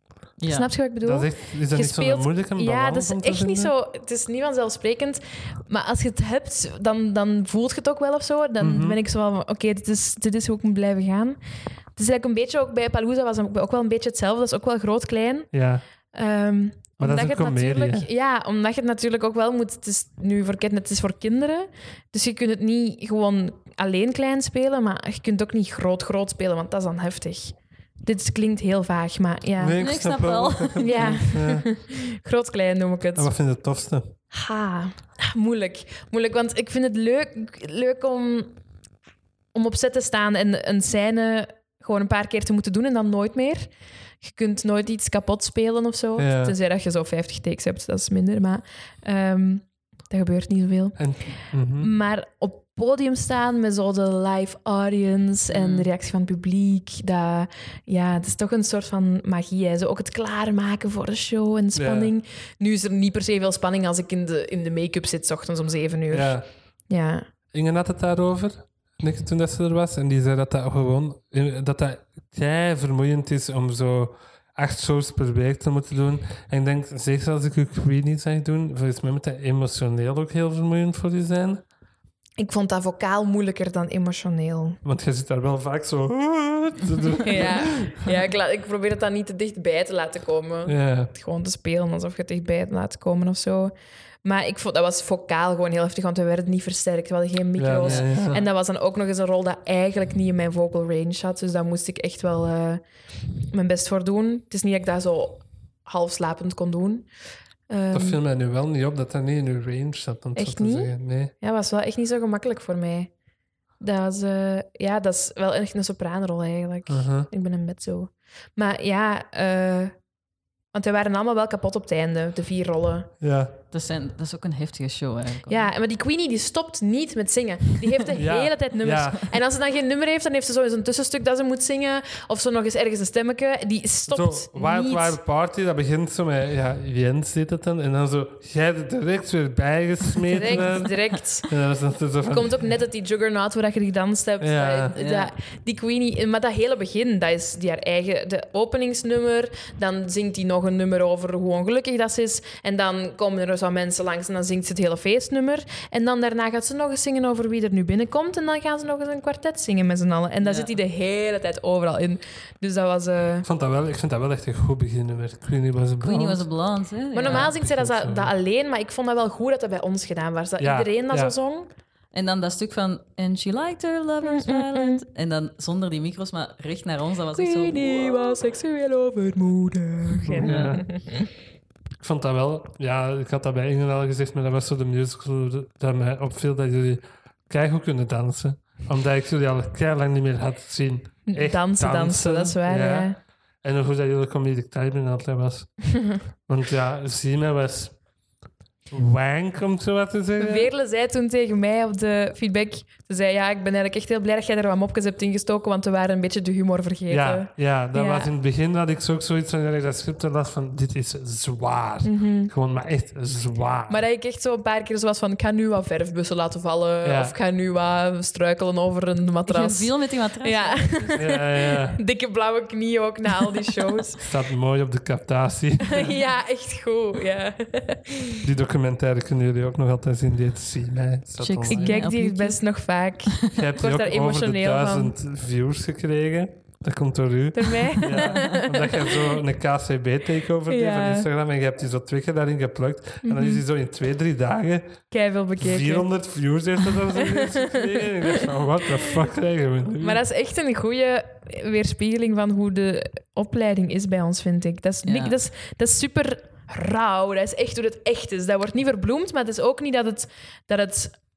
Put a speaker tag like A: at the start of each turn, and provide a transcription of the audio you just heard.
A: Ja.
B: Snap je wat ik bedoel?
C: Dat is, echt, is dat
B: Je
C: niet zo'n
B: speelt-
C: moeilijke balans
B: Ja, dat is
C: om te
B: echt niet
C: vinden?
B: zo... Het is niet vanzelfsprekend. Maar als je het hebt, dan, dan voelt je het ook wel of zo. Dan
C: Mhm.
B: ben ik zo van, oké, dit, is, dit is hoe ik moet blijven gaan. Het is eigenlijk een beetje ook bij Palooza was het ook wel een beetje hetzelfde. Dat is ook wel groot-klein.
C: Ja,
B: Ehm,
C: Maar dat is
B: omdat
C: een
B: je het
C: komedie,
B: natuurlijk, Ja, omdat je het natuurlijk ook wel moet... Het is nu voor kinderen, het is voor kinderen. Dus je kunt het niet gewoon alleen klein spelen, maar je kunt het ook niet groot-groot spelen, want dat is dan heftig. Dit klinkt heel vaag, maar ja.
C: Nee,
A: Nee, ik snap wel.
C: wat je
B: Ja.
C: bedoelt, ja. Ah,
B: Groot-klein noem ik het.
C: En wat vind je het tofste?
B: Ha, ah, moeilijk. Moeilijk, want ik vind het leuk, leuk om, om op set te staan en een scène gewoon een paar keer te moeten doen en dan nooit meer. Je kunt nooit iets kapot spelen of zo.
C: Ja.
B: Tenzij dat je zo 50 takes hebt, dat is minder. Maar ehm, dat gebeurt niet zoveel.
C: En, mhm.
B: Maar op podium staan met zo de live audience
C: Hm.
B: en de reactie van het publiek. Dat, ja, het is toch een soort van magie. Hè. Zo ook het klaarmaken voor de show en de
C: Ja.
B: spanning. Nu is er niet per se veel spanning als ik in de, in de make-up zit, 's ochtends om zeven uur. Ja.
C: Ja. Inge had het daarover, niks toen dat ze er was. En die zei dat dat gewoon dat dat kei vermoeiend is om zo acht shows per week te moeten doen. En ik denk, zeker als ik een Queenie zag doen, volgens mij moet dat emotioneel ook heel vermoeiend voor je zijn.
B: Ik vond dat vocaal moeilijker dan emotioneel.
C: Want je zit daar wel vaak zo... te doen.
B: Ja, ja ik, la- ik probeer het dan niet te dichtbij te laten komen.
C: Ja.
B: gewoon te spelen alsof je het dichtbij het laat komen of zo. Maar ik vond dat was vocaal gewoon heel heftig, want we werden niet versterkt. We hadden geen micro's.
C: Ja, ja, ja.
B: En dat was dan ook nog eens een rol dat eigenlijk niet in mijn vocal range had. Dus daar moest ik echt wel eh, mijn best voor doen. Het is niet dat ik dat zo half slapend kon doen. Ehm,
C: Dat viel mij nu wel niet op, dat dat niet in uw range zat, om het
B: Echt
C: zo te
B: niet?
C: zeggen. Nee.
B: ja, was wel echt niet zo gemakkelijk voor mij. Dat was, eh, ja, dat is wel echt een sopraanrol eigenlijk.
C: Uh-huh.
B: Ik ben een mezzo. Maar ja, eh, want we waren allemaal wel kapot op het einde, de vier rollen.
C: Ja.
A: Dat, zijn, dat is ook een heftige show eigenlijk.
B: Ja, maar die Queenie die stopt niet met zingen. Die heeft de
C: Ja,
B: hele tijd nummers.
C: ja.
B: En als ze dan geen nummer heeft, dan heeft ze zo eens een tussenstuk dat ze moet zingen. Of zo nog eens ergens een stemmetje. Die stopt
C: Zo, Wild
B: niet.
C: Wild Party, dat begint zo met... Ja, Jens deed het dan. En dan zo, jij er direct weer bijgesmeten.
B: Direct,
C: werd.
B: direct.
C: En dan is dat zo
B: Er
C: van...
B: komt ook net uit die juggernaut waar je gedanst hebt.
C: Ja.
B: Dat-
A: Ja.
B: dat- die Queenie, maar dat hele begin, dat is die haar eigen de openingsnummer. Dan zingt hij nog een nummer over hoe ongelukkig dat ze is. En dan komen er zo mensen langs en dan zingt ze het hele feestnummer. En dan daarna gaat ze nog eens zingen over wie er nu binnenkomt. En dan gaan ze nog eens een kwartet zingen met z'n allen. En daar
A: Ja.
B: zit hij de hele tijd overal in. Dus dat was... eh,
C: Ik, vond dat wel, ik vind dat wel echt een goed beginnummer. Queenie was een
A: Queenie was
C: blond.
A: een balans, hè?
B: Maar
A: Ja.
B: normaal zingt zij dat,
C: ik ook
B: dat alleen, maar ik vond dat wel goed dat dat bij ons gedaan was. Dat
C: Ja,
B: iedereen dat
C: ja.
B: zo zong.
A: En dan dat stuk van... And she liked her lover's
B: Mm,
A: violent. En dan zonder die micro's, maar recht naar ons. Dat was echt zo...
B: Queenie was seksueel overmoedig.
C: Ja. Ik vond dat wel... Ja, ik had dat bij Inge al gezegd, maar dat was zo de musical dat mij opviel dat jullie keigoed kunnen dansen. Omdat ik jullie al kei lang niet meer had zien. Echt
B: dansen, dansen, dat is waar, ja.
C: En hoe goed dat jullie comedic timing altijd was. Want ja, Sina was wank, om het zo wat te zeggen.
B: Veerle zei toen tegen mij op de feedback... Ze zei, ja, ik ben eigenlijk echt heel blij dat jij er wat mopjes hebt ingestoken, want we waren een beetje de humor vergeten.
C: Ja, ja, dat
B: Ja.
C: was in het begin dat ik zo ook zoiets van dat ik dat script las van dit is zwaar. Gewoon, maar echt zwaar.
B: Mhm. Maar dat ik echt zo een paar keer zo was van... Ik ga nu wat verfbussen laten vallen.
C: Ja.
B: Of ik ga nu wat struikelen over een
A: Ik heb
B: matras.
A: veel met die matras.
B: Ja,
C: ja, ja, ja.
B: dikke blauwe knieën ook na al die shows.
C: Staat mooi op de captatie.
B: ja, echt goed, ja.
C: Die documentaire kunnen jullie ook nog altijd zien. Dit zie mij. Staat
A: Check
C: online.
B: Ik
A: kijk die
B: kijk die
A: YouTube?
B: best
A: best
B: nog vaak.
C: Je hebt die
B: word
C: ook
B: daar
C: over de
B: emotioneel van.
C: duizend views gekregen. Dat komt door u.
B: Door mij.
C: Ja, omdat je zo een KCB-takeover deed
B: Ja. Mhm.
C: van Instagram en je hebt die zo twee keer daarin geplukt. En dan is die zo in twee, drie dagen
B: Kei veel bekeken.
C: 400 views heeft dat dan zo gekregen. En ik dacht van, what the fuck krijgen we nu?
B: Maar dat is echt een goede weerspiegeling van hoe de opleiding is bij ons, vind ik. Dat is, niet-
A: Ja.
B: dat is, dat is super rauw. Dat is echt hoe het echt is. Dat wordt niet verbloemd, maar het is ook niet dat het... Dat het